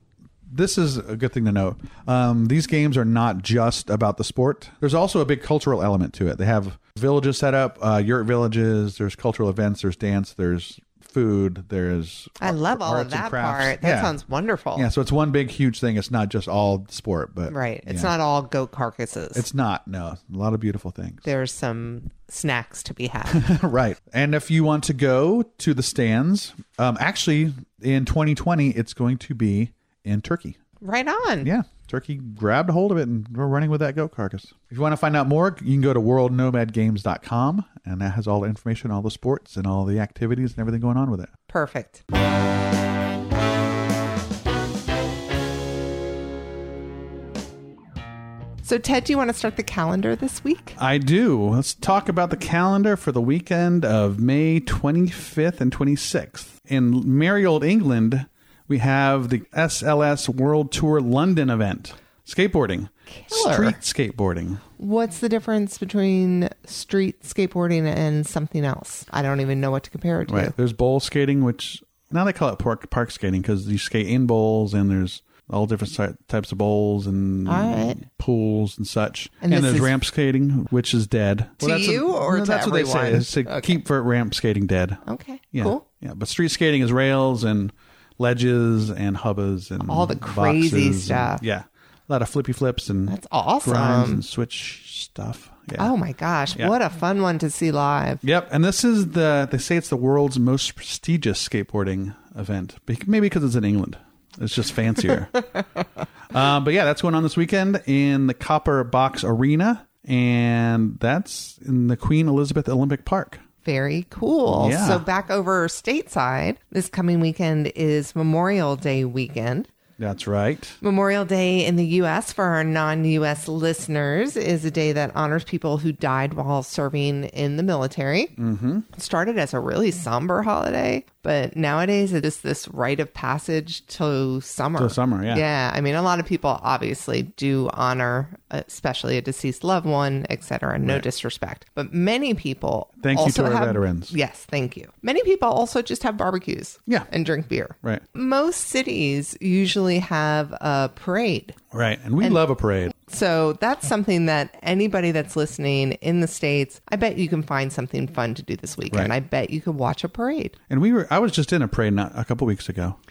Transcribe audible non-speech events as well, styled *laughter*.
This is a good thing to note. Um, these games are not just about the sport. There's also a big cultural element to it. They have villages set up, uh, yurt villages. There's cultural events. There's dance. There's food. There's I love all arts of and that crafts. part. That Yeah. sounds wonderful. Yeah, so it's one big, huge thing. It's not just all sport, but Right. It's yeah. not all goat carcasses. It's not. No, a lot of beautiful things. There's some snacks to be had. *laughs* right. And if you want to go to the stands, um, actually in 2020, it's going to be in Turkey. right on. Yeah, Turkey grabbed a hold of it and we're running with that goat carcass. If you want to find out more, you can go to worldnomadgames.com and that has all the information, all the sports and all the activities and everything going on with it. Perfect. So, Ted, do you want to start the calendar this week? I do. Let's talk about the calendar for the weekend of May 25th and 26th. In merry old England, we have the SLS World Tour London event. Skateboarding. Killer. Street skateboarding. What's the difference between street skateboarding and something else? I don't even know what to compare it to. Right. There's bowl skating, which now they call it park, park skating because you skate in bowls and there's all different si- types of bowls and All right. pools and such. And And, this there's is- ramp skating, which is dead. To that's what- you or to that's what they say. everyone? Is to Okay. keep for ramp skating dead. Okay. Yeah. Cool. Yeah, but street skating is rails and ledges and hubbas and All the crazy boxes and- stuff. yeah, a lot of flippy flips and That's awesome. grinds and switch stuff. Yeah. Oh my gosh. Yeah. What a fun one to see live. Yep, and this is the they say it's the world's most prestigious skateboarding event. Bec- Maybe because it's in England, it's just fancier. um, but yeah, that's going on this weekend in the Copper Box Arena, and that's in the Queen Elizabeth Olympic Park. Very cool. Yeah. So, back over stateside, this coming weekend is Memorial Day weekend. That's right. Memorial Day in the U.S. for our non U.S. listeners is a day that honors people who died while serving in the military. Mm-hmm. It started as a really somber holiday, but nowadays it is this rite of passage to summer. To summer, yeah. Yeah. I mean, a lot of people obviously do honor, especially a deceased loved one, et cetera. No disrespect. But many people Thank you also to our have- veterans. Yes, thank you. Many people also just have barbecues Yeah. and drink beer. Right. Most cities usually have a parade. Right, and we love a parade. So that's something that anybody that's listening in the States, I bet you can find something fun to do this weekend. Right. I bet you could watch a parade. And we were I was just in a parade not, a couple weeks ago.